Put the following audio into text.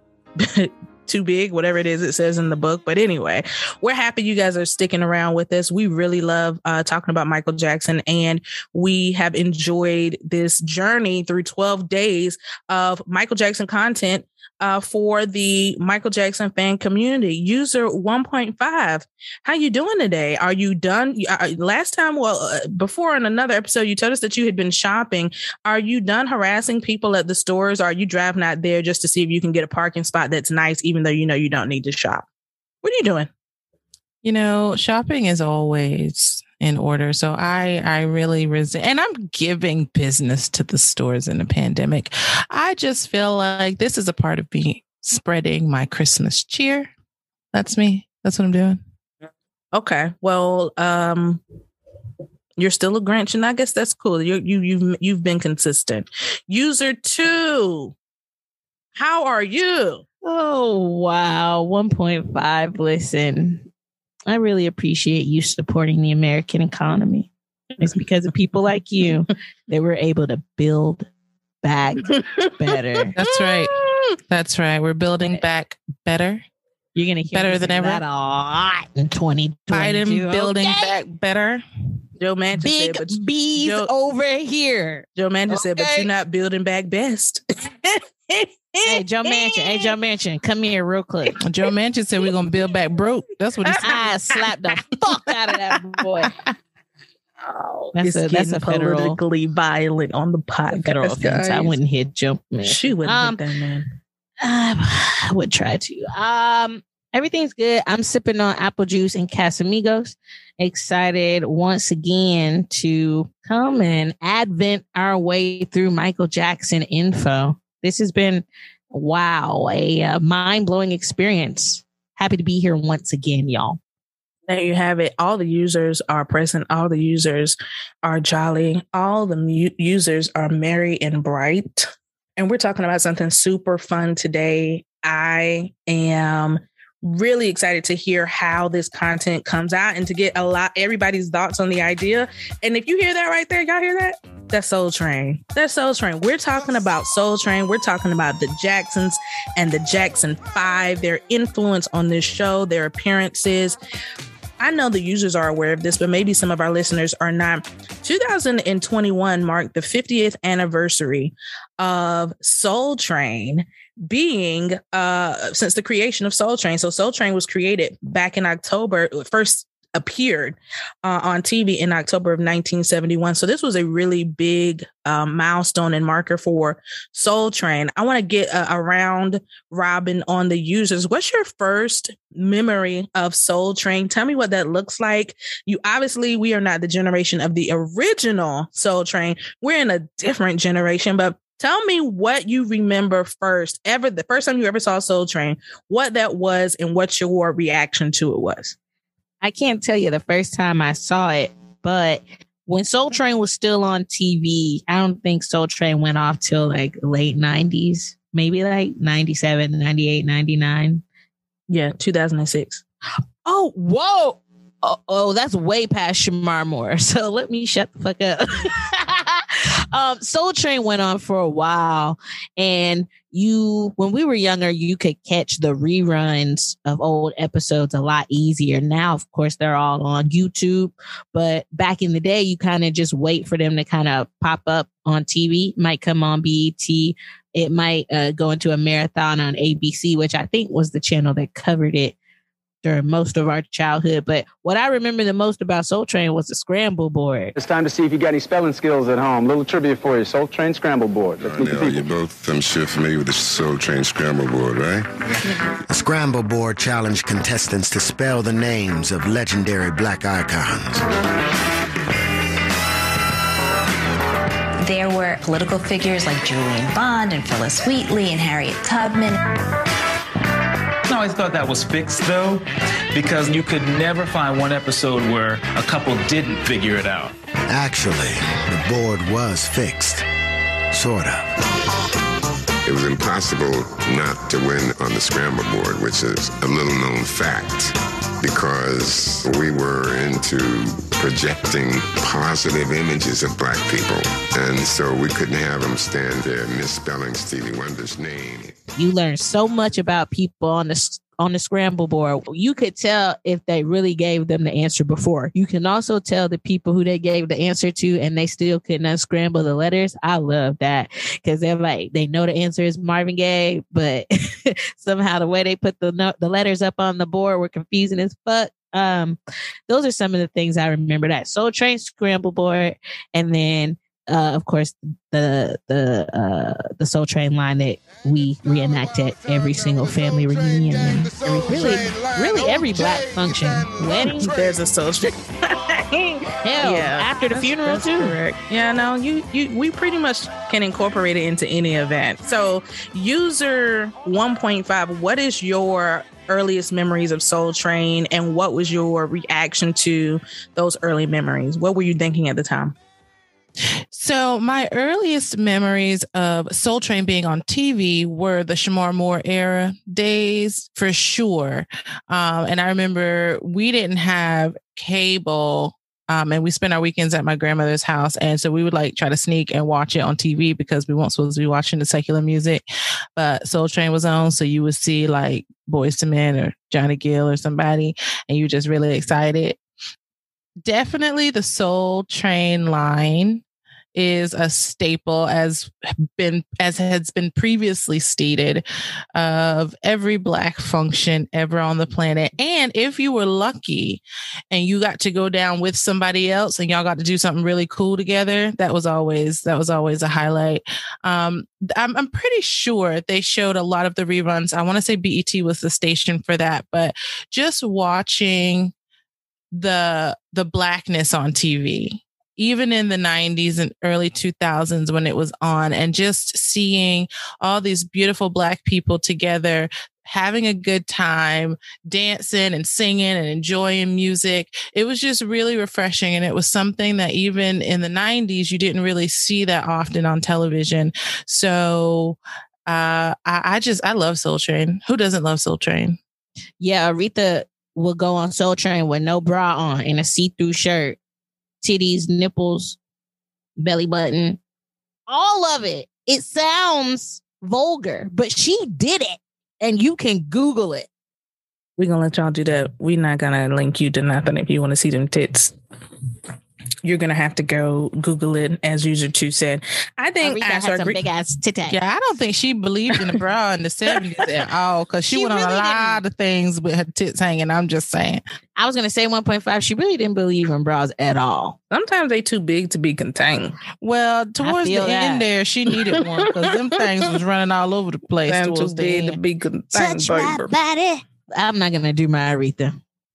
too big, whatever it is it says in the book. But anyway, we're happy you guys are sticking around with us. We really love uh, talking about Michael Jackson, and we have enjoyed this journey through 12 days of Michael Jackson content uh, for the Michael Jackson fan community. User 1.5, how you doing today? Are you done? Uh, last time, well, uh, before in another episode, you told us that you had been shopping. Are you done harassing people at the stores? are you driving out there just to see if you can get a parking spot that's nice, even though you know you don't need to shop? What are you doing? You know, shopping is always in order. So I I really resent and I'm giving business to the stores in the pandemic. I just feel like this is a part of me spreading my Christmas cheer. That's me. That's what I'm doing. Okay. Well, um you're still a Grinch, and I guess that's cool. You you you've you've been consistent. User two, how are you? Oh wow, one point five. Listen, I really appreciate you supporting the American economy. It's because of people like you that we're able to build back better. That's right. That's right. We're building back better. You're gonna hear better than ever. That a lot in 2020. Biden building okay. back better. Joe Manchin Big said, but bees Joe, over here. Joe Manchin okay. said, but you're not building back best. hey, Joe Manchin. Hey, Joe Manchin, come here real quick. Joe Manchin said we're gonna build back broke. That's what he said. I slapped the fuck out of that boy. Oh, that's a, that's a federal, politically violent on the podcast. Federal offense. I wouldn't hit Joe. Man. She wouldn't um, hit that man. Um, I would try to. Um, everything's good. I'm sipping on apple juice and Casamigos. Excited once again to come and advent our way through Michael Jackson info. This has been, wow, a uh, mind blowing experience. Happy to be here once again, y'all. There you have it. All the users are present. All the users are jolly. All the mu- users are merry and bright. And we're talking about something super fun today. I am really excited to hear how this content comes out and to get a lot everybody's thoughts on the idea. And if you hear that right there, y'all hear that? That's Soul Train. That's Soul Train. We're talking about Soul Train. We're talking about the Jacksons and the Jackson 5, their influence on this show, their appearances. I know the users are aware of this, but maybe some of our listeners are not. 2021 marked the 50th anniversary of Soul Train being uh since the creation of Soul Train. So Soul Train was created back in October, first appeared uh, on TV in October of 1971. So this was a really big um, milestone and marker for Soul Train. I want to get uh, around Robin on the users. What's your first memory of Soul Train? Tell me what that looks like. You obviously we are not the generation of the original Soul Train. We're in a different generation, but Tell me what you remember first, ever the first time you ever saw Soul Train, what that was and what your reaction to it was. I can't tell you the first time I saw it, but when Soul Train was still on TV, I don't think Soul Train went off till like late 90s, maybe like 97, 98, 99. Yeah, 2006. Oh, whoa. Oh, oh, that's way past Shemar Moore. So let me shut the fuck up. um, Soul Train went on for a while, and you, when we were younger, you could catch the reruns of old episodes a lot easier. Now, of course, they're all on YouTube, but back in the day, you kind of just wait for them to kind of pop up on TV. might come on BET. It might uh, go into a marathon on ABC, which I think was the channel that covered it during most of our childhood. But what I remember the most about Soul Train was the scramble board. It's time to see if you got any spelling skills at home. Little trivia for you. Soul Train scramble board. Let's uh, you both, I'm sure, familiar with the Soul Train scramble board, right? The scramble board challenged contestants to spell the names of legendary black icons. There were political figures like Julian Bond and Phillis Wheatley and Harriet Tubman. I always thought that was fixed though, because you could never find one episode where a couple didn't figure it out. Actually, the board was fixed. Sort of. It was impossible not to win on the scramble board, which is a little known fact because we were into projecting positive images of black people. And so we couldn't have them stand there misspelling Stevie Wonder's name. You learn so much about people on the on the scramble board. You could tell if they really gave them the answer before. You can also tell the people who they gave the answer to and they still couldn't unscramble the letters. I love that because they're like they know the answer is Marvin Gaye, but somehow the way they put the the letters up on the board were confusing as fuck. Um, those are some of the things I remember. That Soul Train scramble board, and then uh, of course, the the uh, the Soul Train line that we reenact at every single family reunion, every, really, really every black function, wedding. There's a Soul Train. Hell, yeah, after the funeral too. Correct. Yeah, no, you you we pretty much can incorporate it into any event. So, user 1.5, what is your earliest memories of Soul Train, and what was your reaction to those early memories? What were you thinking at the time? So my earliest memories of Soul Train being on TV were the Shemar Moore era days for sure. Um, and I remember we didn't have cable. Um, and we spent our weekends at my grandmother's house. And so we would like try to sneak and watch it on TV because we weren't supposed to be watching the secular music. But Soul Train was on. So you would see like Boyz II Men or Johnny Gill or somebody, and you just really excited definitely the Soul Train line is a staple as been as has been previously stated of every black function ever on the planet. And if you were lucky and you got to go down with somebody else and y'all got to do something really cool together that was always that was always a highlight. Um i'm, I'm pretty sure they showed a lot of the reruns. I want to say bet was the station for that but just watching the the blackness on TV even in the 90s and early 2000s when it was on and just seeing all these beautiful black people together having a good time dancing and singing and enjoying music. It was just really refreshing and it was something that even in the 90s you didn't really see that often on television. So uh, I, I just i love soul train. Who doesn't love soul train? Yeah aretha will go on Soul Train with no bra on and a see-through shirt, titties, nipples, belly button, all of it. It sounds vulgar, but she did it, and you can Google it. We're gonna let y'all do that. We're not gonna link you to nothing if you want to see them tits you're gonna have to go Google it, as user two said. I oh, think Aretha had some big ass titties. Yeah, I don't think she believed in the bra in the seventies at all because she, she, went really on a lot didn't. of things with her tits hanging. I'm just saying. I was gonna say 1.5. She really didn't believe in bras at all. Sometimes they too big to be contained. Well, towards the that. end there, she needed one because them things was running all over the place. Them too big end. to be contained. Touch my body. I'm not gonna do my Aretha.